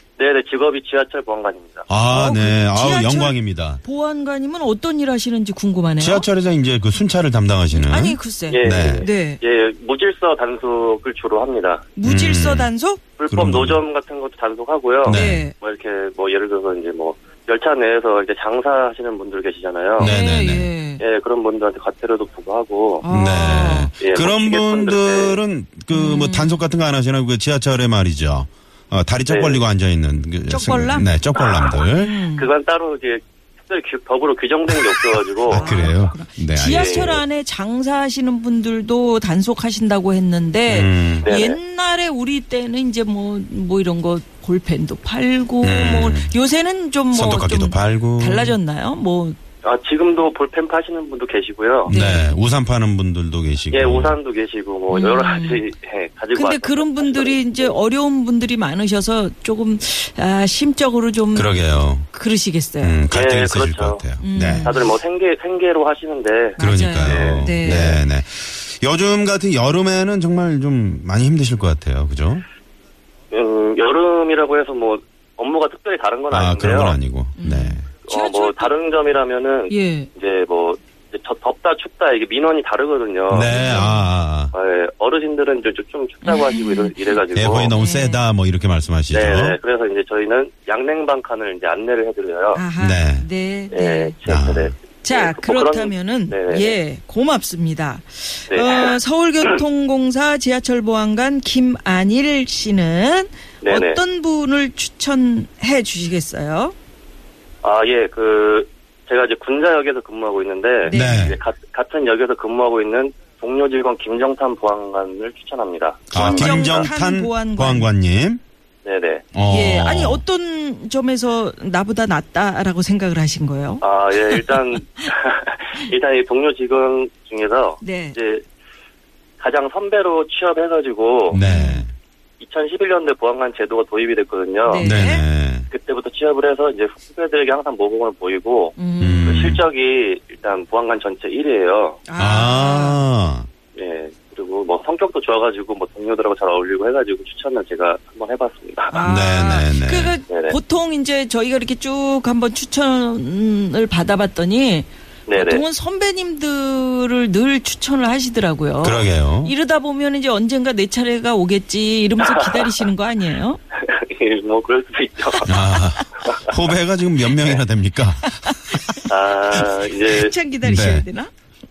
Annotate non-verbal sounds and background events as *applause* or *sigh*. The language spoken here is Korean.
네네, 직업이 지하철 보안관입니다. 아, 어, 네. 그 아우, 지하철- 영광입니다. 보안관님은 어떤 일 하시는지 궁금하네요. 지하철에서 이제 그 순찰을 담당하시는. 아니, 글쎄. 예, 네. 네. 예, 무질서 단속을 주로 합니다. 무질서 음. 단속? 예. 불법 그런 거죠. 노점 같은 것도 단속하고요. 네. 뭐 이렇게 뭐 예를 들어서 이제 뭐 열차 내에서 이제 장사하시는 분들 계시잖아요. 네, 네, 네. 예. 예, 그런 분들한테 과태료도 부과하고. 아. 네. 예, 그런 멋지게 분들은 그 뭐 음. 단속 같은 거 안 하시나요? 그 지하철에 말이죠. 어, 다리 쩍 네. 벌리고 앉아 있는 그 쪽벌남? 네, 쪽벌남들. 아. 그건 따로 이제 특별히 규- 법으로 규정된 게 없어가지고. 아, 그래요. 네. 지하철 예. 안에 장사하시는 분들도 단속하신다고 했는데 음. 네네. 옛날에 우리 때는 이제 뭐 뭐 이런 거 볼펜도 팔고 음. 뭐 요새는 좀 뭐 좀 손톱깎이도 팔고. 달라졌나요? 뭐 아, 지금도 볼펜 파시는 분도 계시고요. 네. 우산 파는 분들도 계시고. 예, 우산도 계시고 뭐 여러 가지 예, 가지고 근데 와서 그런 분들이 네. 이제 어려운 분들이 많으셔서 조금 아, 심적으로 좀 그러게요. 그러시겠어요 음, 갈등이 예, 있으실 그렇죠. 것 같아요. 네. 음. 네. 다들 뭐 생계 생계로 하시는데 그러니까요. 맞아요. 네. 네, 네. 요즘 같은 여름에는 정말 좀 많이 힘드실 것 같아요. 그죠? 음, 여름이라고 해서 뭐 업무가 특별히 다른 건 아, 아닌데요. 그런 건 아니고. 네. 어, 뭐 다른 점이라면은 예. 이제 뭐 이제 더- 덥다 춥다 이게 민원이 다르거든요. 네, 아, 아. 아. 음. 어, 예, 어르신들은 이제 좀 춥다고 하시고 이래, 이래가지고 에어컨이 너무 네. 세다 뭐 이렇게 말씀하시죠. 네, 네, 그래서 이제 저희는 양냉방 칸을 이제 안내를 해드려요. 아하. 네. 네. 예, 네. 지하철에. 아. 자, 예, 뭐 그런- 그렇다면은 네네. 예, 고맙습니다. 네. 어, 서울교통공사 지하철 보안관 김안일 씨는 네네. 어떤 분을 추천해 주시겠어요? 아, 예, 그, 제가 이제 군자역에서 근무하고 있는데, 네. 이제 가- 같은 역에서 근무하고 있는 동료 직원 김정탄 보안관을 추천합니다. 아, 김정탄 김정탄 보안관. 보안관. 님 네네. 어. 예. 아니, 어떤 점에서 나보다 낫다라고 생각을 하신 거예요? 아, 예, 일단, *laughs* 일단 이 동료 직원 중에서, 네. 이제, 가장 선배로 취업해가지고, 네. 2011년도에 보안관 제도가 도입이 됐거든요. 네. 네. 네. 그때부터 취업을 해서 이제 후배들에게 항상 모범을 보이고, 음. 그 음. 실적이 일단 보안관 전체 1위예요 아. 예. 그리고 뭐 성격도 좋아가지고 뭐 동료들하고 잘 어울리고 해가지고 추천을 제가 한번 해봤습니다. 아, 네네네. 아, 그러니까 네네. 보통 이제 저희가 이렇게 쭉 한번 추천을 받아봤더니 *laughs* 네네. 보통은 선배님들을 늘 추천을 하시더라고요. 그러게요. 이러다 보면 이제 언젠가 내 차례가 오겠지 *laughs* 이러면서 기다리시는 거 아니에요? *laughs* 예, 뭐 그럴 *laughs* 수도 있죠. 아, 후배가 지금 몇 명이나 *laughs* 됩니까? 아 이제 한참 기다리셔야 네. 되나?